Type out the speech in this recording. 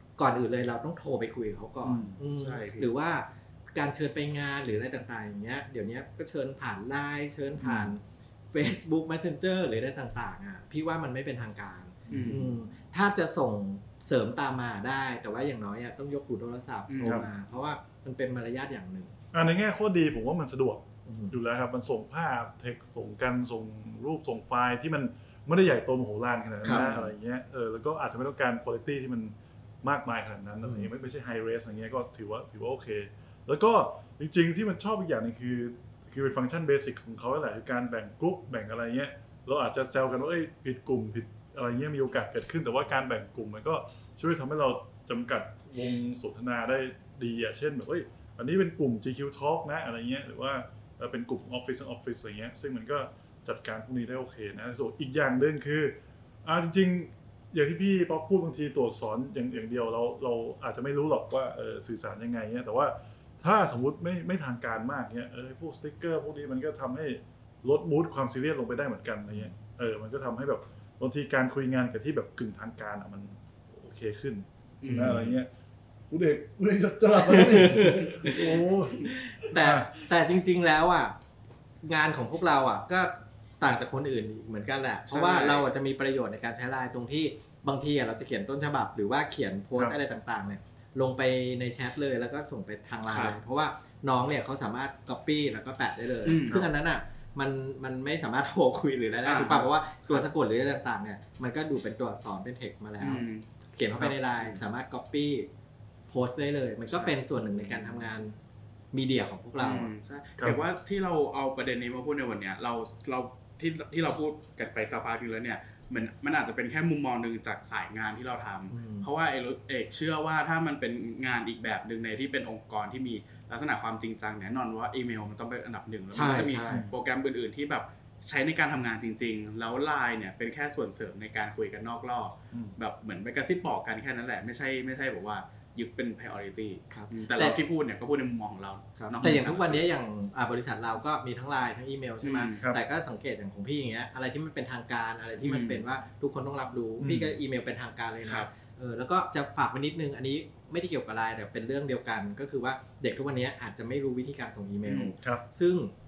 ก่อนอื่นเลยเราต้องโทรไปคุยกับเขาก่อน อืม อืม ใช่พี่ หรือว่าการเชิญไปงานหรืออะไรต่างๆอย่างเงี้ยเดี๋ยวเนี้ยก็เชิญผ่านไลน์เชิญผ่าน Facebook Messenger หรืออะไรต่างๆอ่ะพี่ว่ามันไม่เป็นทางการ อืม อืมถ้าจะส่งเสริมตามมาได้ แต่ว่าอย่างน้อยอะต้องยกหูโทรศัพท์ อืม โทรมา เพราะว่ามันเป็นมารยาทอย่างหนึ่ง อ่ะในแง่ข้อดีผมว่ามันสะดวก อืม อยู่แล้วครับ มันส่งภาพเท็กซ์ส่งกันส่งรูปส่งไฟล์ที่มันไม่ได้ใหญ่โตมโหฬารขนาดนั้น ครั นะ บ อะไรเงี้ยเออแล้วก็อาจจะไม่ต้องการคุณภาพที่มันมากมายขนาดนั้นอะไรเงี้ยไม่ไม่ใช่ไฮเรสอะไรเงี้ยก็ถือว่าถือว่าโอเค แล้วก็จริงๆที่มันชอบอีกอย่างหนึงคือ คือเป็นฟังก์ชันเบสิกของเขาแหละคือการแบ่งกลุ่มแบ่งอะไรเงี้ยเราอาจจะแซวกันว่าเอ้ยผิดกลุ่มผิด อะไรเงี้ยมีโอกาสเกิดขึ้น แต่ว่าการแบ่งกลุ่มมันก็ช่วยทำให้เราจำกัดวงสนทนาได้ดีอ่ะเช่นแบบเฮ้ยอันนี้เป็นกลุ่ม GQ Talk นะอะไรเงี้ยหรือว่าเอ่อเป็นกลุ่ม Office and Office อะไรเงี้ยซึ่งมันก็จัดการพวกนี้ได้โอเคนะส่วนอีกอย่างหนึ่งคืออ่าจริงๆ อย่างที่พี่ป๊อกพูดบางทีตัวอักษรอย่างอย่างเดียวเราเราอาจจะไม่รู้หรอกว่าเออสื่อสารยังไงเงี้ยแต่ว่า ถ้าสมมุติไม่ไม่ทางการมากเนี้ยเออพวกสติ๊กเกอร์พวกนี้มันก็ทำให้ลดมูดความซีเรียสลงไปได้เหมือนกันอะไรเงี้ยเออมันก็ทำให้แบบบางทีการคุยงานกับที่แบบกึ่งทางการอ่ะมันโอเคขึ้นนะอะไรเงี้ยกูเด็กกูเด็กจะหลับแล้วนี่โอ้ย แต่ อ่า แต่จริง ๆแล้วอ่ะงานของพวกเราอ่ะก็ต่างจากคนอื่นอีกเหมือนกันแหละ เพราะว่าเราอ่ะจะมีประโยชน์ในการใช้ไลน์ตรงที่บางทีอ่ะเราจะเขียนต้นฉบับ หรือว่าเขียนโพส ครั ต์ บ อะไรต่างๆเนี่ยลงไปในแชทเลยแล้วก็ส่งไปทางไล ครับ น์เพราะว่าน้องเนี่ยเขาสามารถ Copy แล้วก็แปะได้เลย อืม ซึ่งอันนั้นอ่ะมันมันไม่สามารถโทรคุยหรืออะไรได้ อ่า ถูก ครั ป่ะ บ เพราะว่าตัวสะกดหรืออะไรต่างๆเนี่ยมันก็ดูเป็นตัวอักษรเป็นเท็กซ์มาแล้ว อืม เขียนเข้าไปในไลน์สามารถ Copy โพสต์ได้เลย มันก็ ใช่ เป็นส่วนหนึ่งในการทำงานมีเดียของพวกเรา อืมใช่ ครับ แต่ว่าที่เราเอาประเด็นนี้มาพูดในวันเนี้ยเราเราที่ที่เราพูดกันไปสักพักหนึงแล้วเนี่ยมันมันอาจจะเป็นแค่มุมมองหนึ่งจากสายงานที่เราทำ อืม เพราะว่าเอกเอกเชื่อว่าถ้ามันเป็นงานอีกแบบหนึ่งในที่เป็นองค์กรที่มีลักษณะความจริงจังแน่นอนว่าอีเมลมันต้องเป็นอันดับหนึ่งแล้วมั ใช่ ก็จะมี ใช่ โปรแกรมอื่น ๆ ที่แบบใช้ในการทำงานจริง ๆ แล้วไลน์เนี่ยเป็นแค่ส่วนเสริมในการคุยกันนอกรอบ อืม แบบเหมือนไปกระซิบบอกกันแค่นั้นแหละไม่ใช่ไม่ใช่บอกว่ายึดเป็น priority ครับ อืมแต่เราที่พูดเนี่ยก็พูดในมุมมองของเรา ครับ เนะ แต่อย่างทุกวันนี้อย่างอ่าบริษัทเราก็มีทั้งไลน์ทั้งอีเมลใช่ไหม อืม ครับ แต่ก็สังเกตอย่างของพี่อย่างเงี้ยอะไรที่มันเป็นทางการอะไรที่มัน อืม เป็นว่าทุกคนต้องรับรู้ อืม พี่ก็อีเมลเป็นทางการเลย ครั นะ บ เออแล้วก็จะฝากไว้นิดนึงอันนี้ไม่ได้เกี่ยวกับไลน์แต่เป็นเรื่องเดียวกัน ก็คือว่าเด็กทุกวันนี้อาจจะไม่รู้วิธีการส่งอีเมล ครับ ซึ่ง